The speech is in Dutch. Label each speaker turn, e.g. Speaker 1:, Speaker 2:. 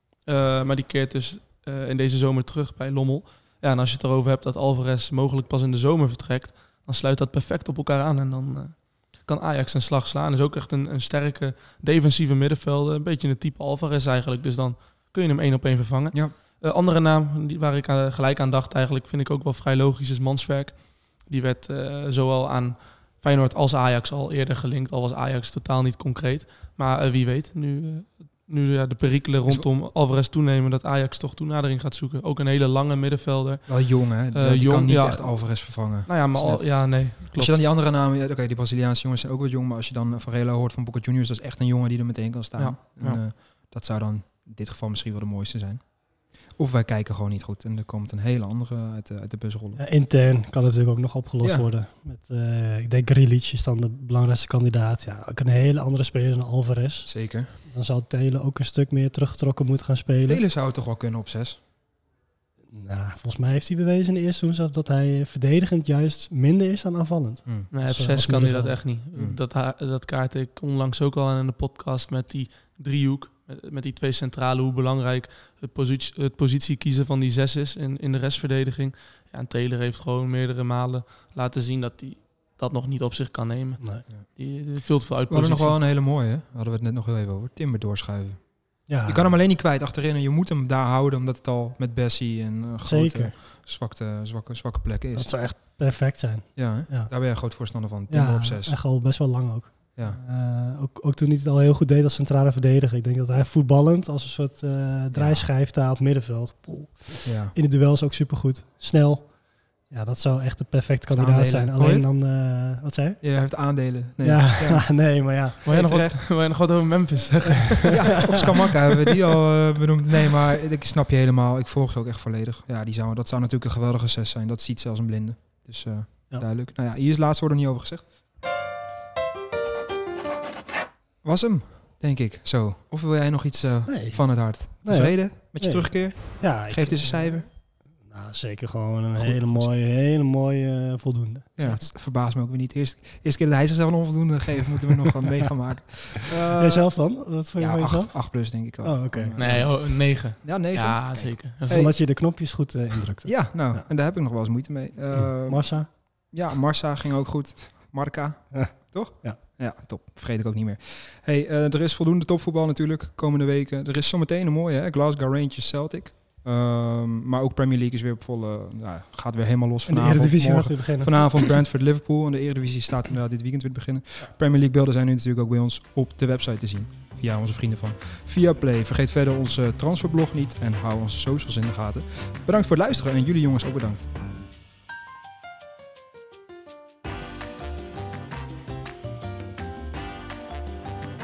Speaker 1: Eh, maar die keert dus eh, in deze zomer terug bij Lommel. Ja, en als je het erover hebt dat Alvarez mogelijk pas in de zomer vertrekt... dan sluit dat perfect op elkaar aan en dan... eh, kan Ajax een slag slaan. Is ook echt een, een sterke defensieve middenvelder. Een beetje een type Alvarez eigenlijk. Dus dan kun je hem één op één vervangen.
Speaker 2: Ja.
Speaker 1: Eh, andere naam die, waar ik aan- gelijk aan dacht eigenlijk, vind ik ook wel vrij logisch, is Manswerk. Die werd eh, zowel aan Feyenoord als Ajax al eerder gelinkt. Al was Ajax totaal niet concreet. Maar eh, wie weet, nu, eh, nu ja, de perikelen rondom Alvarez toenemen... dat Ajax toch toenadering gaat zoeken. Ook een hele lange middenvelder.
Speaker 2: Wel jong, hè? Die, die
Speaker 1: jong,
Speaker 2: kan niet
Speaker 1: ja.
Speaker 2: echt Alvarez vervangen.
Speaker 1: Nou ja, maar
Speaker 2: Dat is
Speaker 1: al, ja, nee,
Speaker 2: Als
Speaker 1: klopt.
Speaker 2: je dan die andere namen... ja, Oké, die Braziliaanse jongens zijn ook wel jong. Maar als je dan Varela hoort van Boca Juniors... dat is echt een jongen die er meteen kan staan.
Speaker 1: Ja, ja.
Speaker 2: En, eh, dat zou dan in dit geval misschien wel de mooiste zijn. Of wij kijken gewoon niet goed. En er komt een hele andere uit de, uit de bus rollen.
Speaker 3: Ja, intern kan het natuurlijk ook nog opgelost
Speaker 2: Ja.
Speaker 3: worden. Met, eh, ik denk Grilic is dan de belangrijkste kandidaat. Ja, ook een hele andere speler dan Alvarez.
Speaker 2: Zeker.
Speaker 3: Dan zal Telen ook een stuk meer teruggetrokken moeten gaan spelen.
Speaker 2: Telen zou het toch wel kunnen op zes?
Speaker 3: Nou, volgens mij heeft hij bewezen in de eerste seizoen zelf dat hij eh, verdedigend juist minder is dan aanvallend.
Speaker 2: Hmm.
Speaker 1: Nee,
Speaker 3: Als,
Speaker 1: op
Speaker 3: eh,
Speaker 1: zes
Speaker 3: als
Speaker 1: kan hij dat echt
Speaker 3: middenvelder.
Speaker 1: niet.
Speaker 2: Hmm.
Speaker 1: Dat, ha- dat kaartte ik onlangs ook al aan in de podcast met die driehoek. Met, met die twee centrale, hoe belangrijk het, positie, het positie kiezen van die zes is in, in de restverdediging. Ja, en Taylor heeft gewoon meerdere malen laten zien dat hij dat nog niet op zich kan nemen.
Speaker 3: Nee.
Speaker 1: Die, die veel te veel
Speaker 2: We hadden
Speaker 1: uitpositie.
Speaker 2: nog wel een hele mooie. hè? Hadden we het net nog heel even over. Timber doorschuiven.
Speaker 3: Ja,
Speaker 2: Je kan hem alleen niet kwijt achterin. En je moet hem daar houden, omdat het al met Bessie een eh, grote
Speaker 3: Zeker.
Speaker 2: zwakte, zwakke, zwakke plek is.
Speaker 3: dat zou echt perfect zijn.
Speaker 2: ja, hè?
Speaker 3: Ja.
Speaker 2: daar ben je groot voorstander van. Timber
Speaker 3: Ja,
Speaker 2: op 6.
Speaker 3: echt al best wel lang ook.
Speaker 2: Ja.
Speaker 3: Eh, ook, ook toen hij het al heel goed deed als centrale verdediger. Ik denk dat hij voetballend als een soort eh draaischijf daar op middenveld. Poeh.
Speaker 2: Ja.
Speaker 3: In de duels ook supergoed. Snel. Ja, dat zou echt de perfecte
Speaker 2: Staan
Speaker 3: kandidaat
Speaker 2: delen.
Speaker 3: zijn.
Speaker 2: Hoor je
Speaker 3: Alleen dan... eh, wat zei je?
Speaker 2: Je heeft aandelen. Nee.
Speaker 3: ja, nee, maar ja.
Speaker 1: Wil jij nog,
Speaker 2: Nee,
Speaker 1: wat- wil jij nog wat over Memphis zeggen?
Speaker 2: Ja, Of Skamaka hebben we die al eh, benoemd. Nee, maar ik snap je helemaal. Ik volg je ook echt volledig. Ja, die zou, dat zou natuurlijk een geweldige 6 zijn. Dat ziet zelfs een blinde. Dus eh,
Speaker 3: Ja.
Speaker 2: duidelijk. Nou ja, hier is laatst wordt er niet over gezegd. Was hem, denk ik. Zo. Of wil jij nog iets eh,
Speaker 3: Nee.
Speaker 2: van het hart?
Speaker 3: Nee.
Speaker 2: Tevreden met je
Speaker 3: Nee.
Speaker 2: terugkeer?
Speaker 3: ja ik-
Speaker 2: Geef dus een cijfer.
Speaker 3: Nou, Ja, zeker gewoon een
Speaker 2: Goed.
Speaker 3: hele mooie, hele mooie eh, voldoende.
Speaker 2: Ja, het verbaast me ook weer niet. Eerst, eerst keer dat hij zichzelf een onvoldoende geeft, moeten we nog aan mee gaan maken. Eh,
Speaker 3: Jij zelf dan? Wat vond je
Speaker 2: ja,
Speaker 3: van jezelf?
Speaker 2: acht, acht plus denk ik wel.
Speaker 3: Oh, oké.
Speaker 1: Nee, oh, een negen.
Speaker 2: Ja, nee. zo.
Speaker 1: ja,
Speaker 2: Kijk.
Speaker 1: zeker.
Speaker 2: Hey.
Speaker 3: Omdat je de knopjes goed eh, indrukte.
Speaker 2: Ja, nou,
Speaker 3: Ja.
Speaker 2: en daar heb ik nog wel eens moeite mee. Eh,
Speaker 3: Marsa?
Speaker 2: ja, Marsa ging ook goed. Marca,
Speaker 3: Ja.
Speaker 2: toch?
Speaker 3: Ja.
Speaker 2: Ja, top. Vergeet ik ook niet meer. hey, eh, er is voldoende topvoetbal natuurlijk komende weken. Er is zometeen een mooie, hè? Glasgow Rangers Celtic. Ehm, maar ook Premier League is weer op volle... Nou, gaat weer helemaal los
Speaker 3: En de
Speaker 2: vanavond.
Speaker 3: Eredivisie
Speaker 2: morgen.
Speaker 3: gaat weer beginnen.
Speaker 2: Vanavond Brentford Liverpool en de Eredivisie staat inderdaad dit weekend weer te beginnen. Premier League beelden zijn nu natuurlijk ook bij ons op de website te zien. Via onze vrienden van Viaplay. Vergeet verder onze eh, transferblog niet en hou onze socials in de gaten. Bedankt voor het luisteren en jullie jongens ook bedankt.